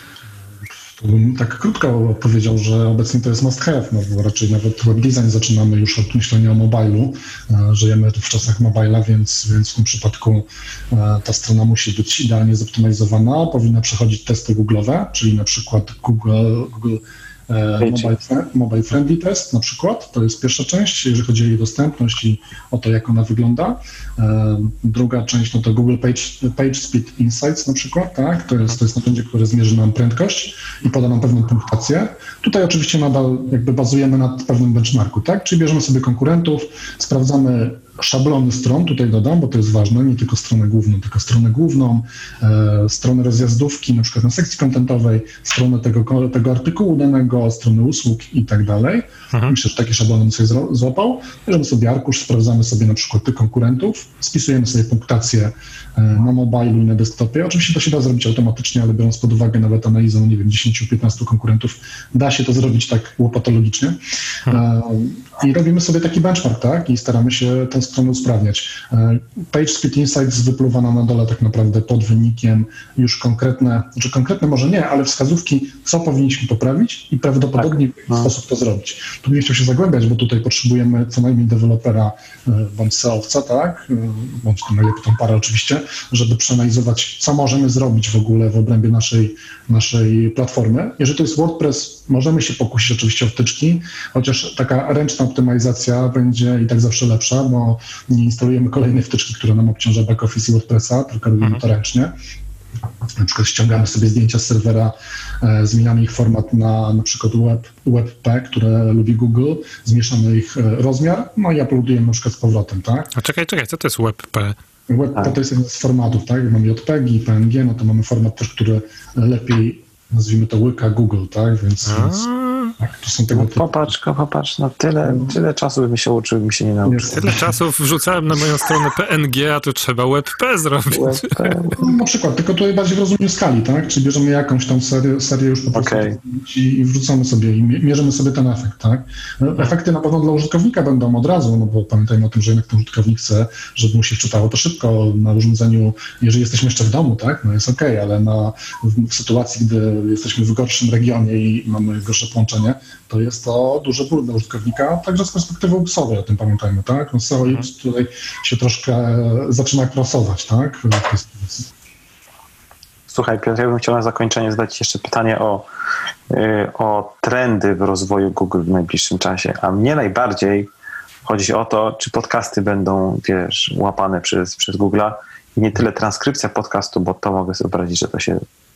Tak krótko odpowiedział, że obecnie to jest must have, no bo raczej nawet web design zaczynamy już od myślenia o mobilu. E, Żyjemy w czasach mobila, więc, więc w tym przypadku e, ta strona musi być idealnie zoptymalizowana, powinna przechodzić testy Google'owe, czyli na przykład Google, Google. Mobile, fri- mobile Friendly Test na przykład, to jest pierwsza część, jeżeli chodzi o jej dostępność i o to, jak ona wygląda. E, Druga część no to Google Page, Page Speed Insights na przykład, tak? To jest, to jest narzędzie, które zmierzy nam prędkość i poda nam pewną punktację. Tutaj oczywiście nadal jakby bazujemy na pewnym benchmarku, tak? Czyli bierzemy sobie konkurentów, sprawdzamy szablony stron, tutaj dodam, bo to jest ważne, nie tylko stronę główną, tylko stronę główną, e, stronę rozjazdówki, na przykład na sekcji kontentowej, stronę tego, tego artykułu danego, stronę usług i tak dalej. Myślę, że takie szablony bym sobie złapał. Bierzemy sobie arkusz, sprawdzamy sobie na przykład tych konkurentów, spisujemy sobie punktację e, na mobilu i na desktopie. Oczywiście to się da zrobić automatycznie, ale biorąc pod uwagę nawet analizę, no nie wiem, 10-15 konkurentów, da się to zrobić tak łopatologicznie. E, I robimy sobie taki benchmark, tak? I staramy się tę stronę usprawniać. E, Page Speed Insights wypluwana na dole tak naprawdę pod wynikiem już konkretne, znaczy konkretne może nie, ale wskazówki, co powinniśmy poprawić i prawdopodobnie w jaki no. sposób to zrobić. Tu nie chciał się zagłębiać, bo tutaj potrzebujemy co najmniej dewelopera e, bądź SEO-wca, tak? E, Bądź to najlepiej tą parę oczywiście, żeby przeanalizować, co możemy zrobić w ogóle w obrębie naszej, naszej platformy. Jeżeli to jest WordPress, możemy się pokusić oczywiście o wtyczki, chociaż taka ręczna optymalizacja będzie i tak zawsze lepsza, bo nie instalujemy kolejnej wtyczki, która nam obciąża back-office i WordPressa, tylko robimy to ręcznie. Na przykład ściągamy sobie zdjęcia z serwera, e, zmieniamy ich format na na przykład web, WebP, które lubi Google, zmieszamy ich e, rozmiar, no i uploadujemy na przykład z powrotem, tak? A czekaj, czekaj, co to jest WebP? WebP to jest jeden z formatów, tak? Jak mamy JPEG i PNG, no to mamy format też, który lepiej nazwijmy to łyka Google, tak? Więc, więc tak, to są tego No, popatrz, popatrz, no tyle, tyle czasu bym się uczył, bym się nie nauczył. Tyle czasu wrzucałem na moją stronę PNG, a tu trzeba WebP zrobić. WebP. No, na przykład, tylko tutaj bardziej w rozumieniu skali, tak? Czyli bierzemy jakąś tam serię, serię już po prostu Okej. i, wrzucamy sobie i mie- mierzymy sobie ten efekt, tak? No, Efekty na pewno dla użytkownika będą od razu, no bo pamiętajmy o tym, że jednak ten użytkownik chce, żeby mu się wczytało to szybko na urządzeniu, jeżeli jesteśmy jeszcze w domu, tak? No jest okej, ale na, w, w sytuacji, gdy jesteśmy w gorszym regionie i mamy gorsze połączenie, to jest to duży ból dla użytkownika, także z perspektywy UX-owej o tym pamiętajmy, tak? No SEO UX tutaj się troszkę zaczyna krosować, tak? Słuchaj, Piotr, ja bym chciał na zakończenie zadać jeszcze pytanie o, y, o trendy w rozwoju Google w najbliższym czasie. A mnie najbardziej chodzi o to, czy podcasty będą, wiesz, łapane przez, przez Google'a i nie tyle transkrypcja podcastu, bo to mogę sobie wyobrazić, że to się,